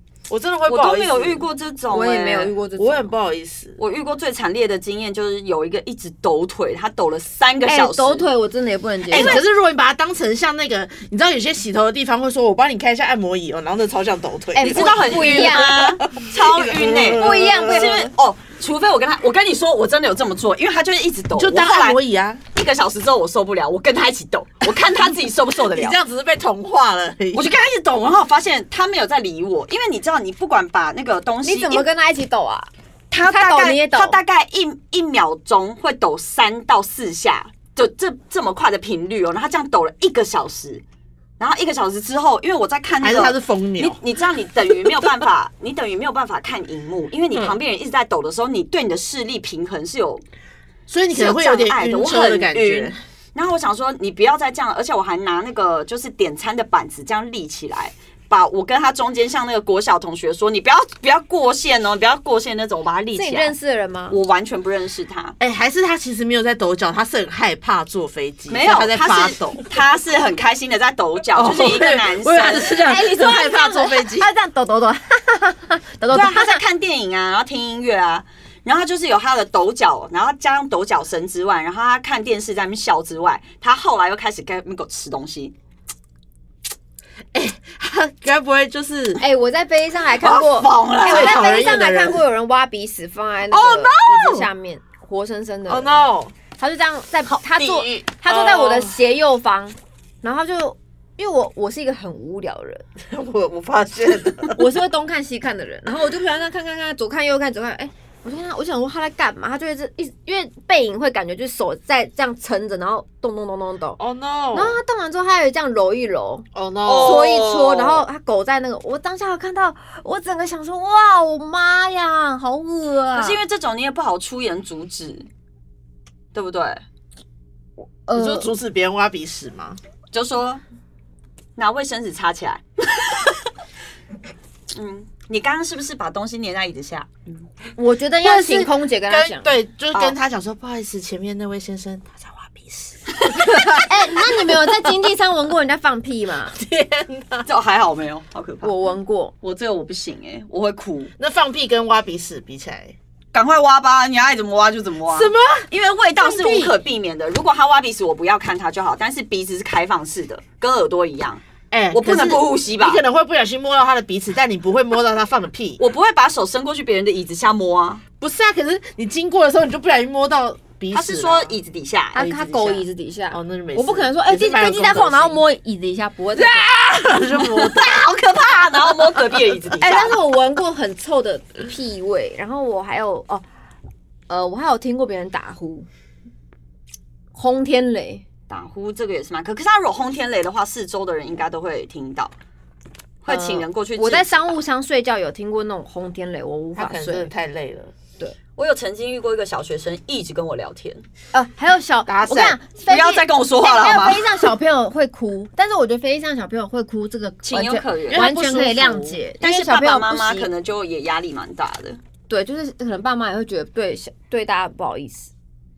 我真 的会不我都好意没思。有遇，过这种、欸我也没有遇。过这种，我很不好意思。我遇过最惨烈的经验就是有一个一直抖腿，他抖了三个哎、小时。抖腿我真的也不能接哎、受。可是如果你把它当成像那个，你知道有些洗头的地方会说，我帮你开一下按摩椅哦，然后那超像抖腿。哎你知道很不一晕吗？ 超晕呢、不一 样不一样是是哦，除非我跟他，我跟你说，我真的有这么做，因为他就是一直抖。就当我后来按摩椅啊。一个小时之后我受不了，我跟他一起 抖，我看他自己受不受得你了这。样只是被同化了而已。我就跟他一直抖，然后我发现他没有在理我，因为你知道，你不管把那个东西，你怎么因为跟他一起抖啊？他他大抖概你也抖他大概一一秒钟会抖三到四下，就这这么快的频率哦，然后他这样抖了一个小时，然后一个小时之后，因为我在看那还个，是他是疯你牛，你知道，你等于没有 办法，你等于没有办法看荧幕，因为你旁嗯边人一直在抖的时候，你对你的视力平衡是有。所以你可能会有点晕车的感是有障碍的我很觉晕。然后我想说，你不要再这样，而且我还拿那个就是点餐的板子这样立起来，把我跟他中间像那个国小同学说，你不要不要过线哦，你不要过线那种，我把它立是你起认来。识的人吗？我完全不认识他，哎、还是他其实没有在抖脚，他是很害怕坐飞机，没有，所以他在发是抖。哦他是很开心的在抖脚，就是一个男我以为他生。是这样，哎你说很害怕坐飞机。他这样抖抖抖， 哈哈哈抖抖对抖啊，。他 在看电影啊，然后听音乐啊，然后他就是有他的抖脚，然后加上抖脚声之外，然后他看电视在那边笑之外，他后来又开始跟那个吃东西，该不会就是哎、我在飞机上还看过，疯了哎我最讨在飞人机上厌还的看人过有人挖鼻屎放在那个椅子下面，活生生的。 ？Oh no！他就这样在他坐地狱他坐在我的斜右哦方，然后他就因为我我是一个很无聊的人， 我我发现了，我是会东看西看的人，然后我就喜欢这样看看看，左看右看左看，哎、我就看他，我就想说他在干嘛，他就一直一直因为背影会感觉就是手在这样撑着，然后动动动动动， Oh 然后 no！Oh 他动完之后，他也这样揉一揉。 no！搓一搓，然后他狗在那个，我当下有看到，我整个想说，哇，我妈呀，好恶啊！可 是因为这种你也不好出言阻止，对不对？你说呃，阻止别人挖鼻屎吗？就说拿卫生纸擦起来。嗯，你刚刚是不是把东西粘在椅子下？我觉得要请空姐跟他讲跟。对，就是哦跟他讲说，不好意思，前面那位先生他在挖鼻屎。哎、那你们有在经济舱闻过人家放屁吗？ 这哦还好没有，好可怕。我闻过，我这个我不行哎、我会哭。那放屁跟挖鼻屎比起来，赶快挖吧，你爱怎么挖就怎么挖。什么？因为味道是无可避免的。如果他挖鼻屎，我不要看他就好。但是鼻子是开放式的，跟耳朵一样，哎，我不能可是不呼吸吧你可能会不小心摸到他的鼻屎，但你不会摸到他放的屁。我不会把手伸过去别人的椅子下摸啊。不是啊，可是你经过的时候，你就不小心摸到鼻屎啊他了。是说椅子底下，他椅子啊他底狗下椅子底下，哦，那就没事。我不可能说，哎、也飞是机蛮有飞机在晃，公德然后心摸椅子一下，不会这样。啊就摸到。 好可怕、然后摸隔壁的椅子底 下。哎、但是我闻过很臭的屁味，然后我还有哦，呃，我还有听过别人打呼，轰天雷，打呼这个也是蛮可，可是他如果轰天雷的话，四周的人应该都会听到，会请人过去制止吧、呃我在商务舱睡觉有听过那种轰天雷，我无他法可能真的睡。太累了。我有曾经遇过一个小学生一直跟我聊天，呃，还有小，打伞我跟你讲，不飞要机再跟我说话了还好有吗飞？机上小朋友会哭，但是我觉得飞机上小朋友会哭这个情有完全可原完全可以谅解。但因是为小爸朋友爸不妈妈习可能就也压力蛮大的。对，就是可能爸妈也会觉得对小对大家不好意思。